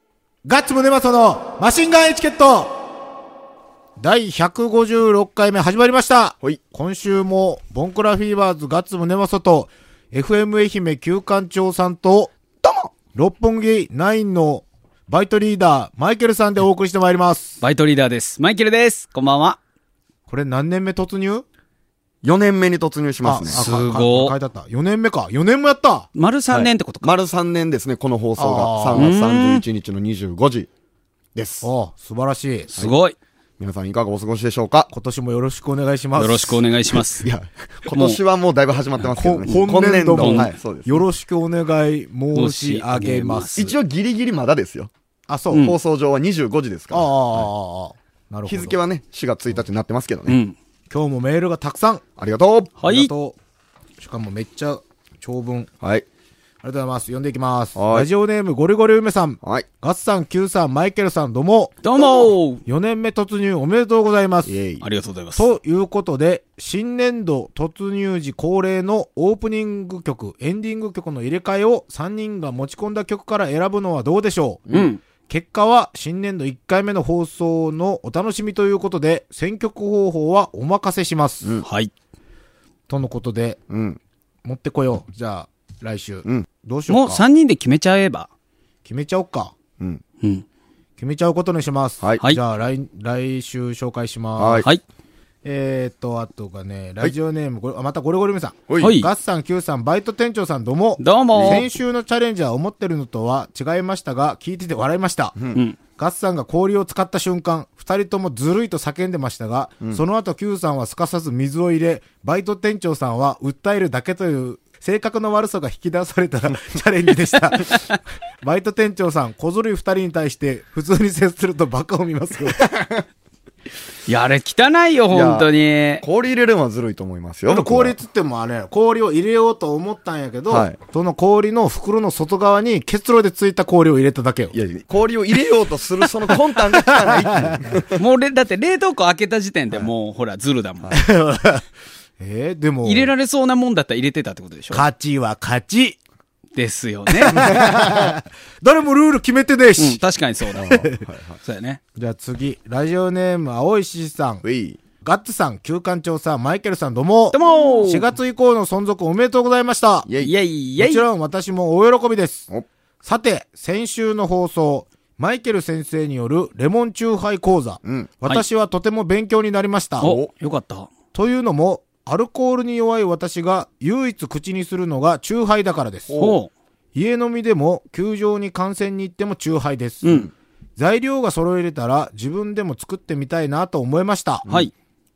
ガッツムネマソのマシンガンエチケット第156回目始まりましたはい。今週もボンクラフィーバーズガッツムネマソと FM 愛媛旧館長さんと六本木ナインのバイトリーダーマイケルさんでお送りしてまいります。バイトリーダーです。マイケルです。こんばんは。これ何年目突入4年目に突入しますね。ああすごいかか書いてあった。4年目か。4年もやった丸3年ってことか。丸3年ですね、この放送あが。ー3月31日の25時です。おう素晴らしい。すごい。皆さんいかがお過ごしでしょうか今年もよろしくお願いします。よろしくお願いしますい。や、今年はもうだいぶ始まってますけどこね。今年度もはい、そうです。よろしくお願い申し上げます。一応ギリギリまだですよ。あ、そう。放送上は25時ですああ、から。なるほど。日付はね、4月1日になってますけどうね。ん。今日もメールがたくさん。ありがとあはりがい。とう。しかもめっちゃ長文。う。はい。ありがとうございます。読んでいきます。はいラジオネームゴリゴリ梅さん。はい。ガッツさん、キューさん、マイケルさん、どうも。どうも4年目突入おめでとうございますイ。ェイ。ありがとうございます。ということで、新年度突入時恒例のオープニング曲、エンディング曲の入れ替えを3人が持ち込んだ曲から選ぶのはどうでしょう、うん。結果は新年度1回目の放送のお楽しみということで、選曲方法はお任せします。はい。とのことで、うん。持ってこよう。じゃあ、来週。うんどうしよもううか。 3人で決めちゃえば。決めちゃおうか。うん。うん。決めちゃうことにします。はいはいじゃあ、来、来週紹介します。はいはい。えーっと、あとがね、ラジオネーム、ごあまたゴリゴリ梅さん。ほ。はいいガッさん、Q さん、バイト店長さん、どうも。どうも先週のチャレンジは思ってるのとは違いましたが、聞いてて笑いました。うん。ガッさんが氷を使った瞬間、二人ともずるいと叫んでましたが、その後 Q さんはすかさず水を入れ、バイト店長さんは訴えるだけという、性格の悪さが引き出された チャレンジでした。バイト店長さん、小ずるい二人に対して、普通に接するとバカを見ます よ。いや、あれ汚いよ、本当に。氷入れるのはずるいと思いますよ。氷っつってもあれ、氷を入れようと思ったんやけど、はいその氷の袋の外側に結露でついた氷を入れただけよ。いや、氷を入れようとするその魂胆が汚いっていう。もうれ、だって冷凍庫開けた時点でもう、ほら、ズルだもん。 えーでも、入れられそうなもんだったら入れてたってことでしょ。勝ちは勝ち。ですよね。う誰もルール決めてねえし。ん、確かにそうだわ。そうやね。じゃあ次、ラジオネーム、青い獅子さん。うい。ガッツさん、旧館長さん、マイケルさん、どうも。どうも4月以降の存続おめでとうございました。イイェイ。ェイイもェちイ。ろん私も大喜びですお。さて、先週の放送、マイケル先生によるレモンチューハイ講座。うん。私はとても勉強になりました。お、よかった。というのも、アルコールに弱い私が唯一口にするのがチューハイだからです。お家飲みでも球場に観戦に行ってもチューハイです。うん。材料が揃えれたら自分でも作ってみたいなと思いました。はい。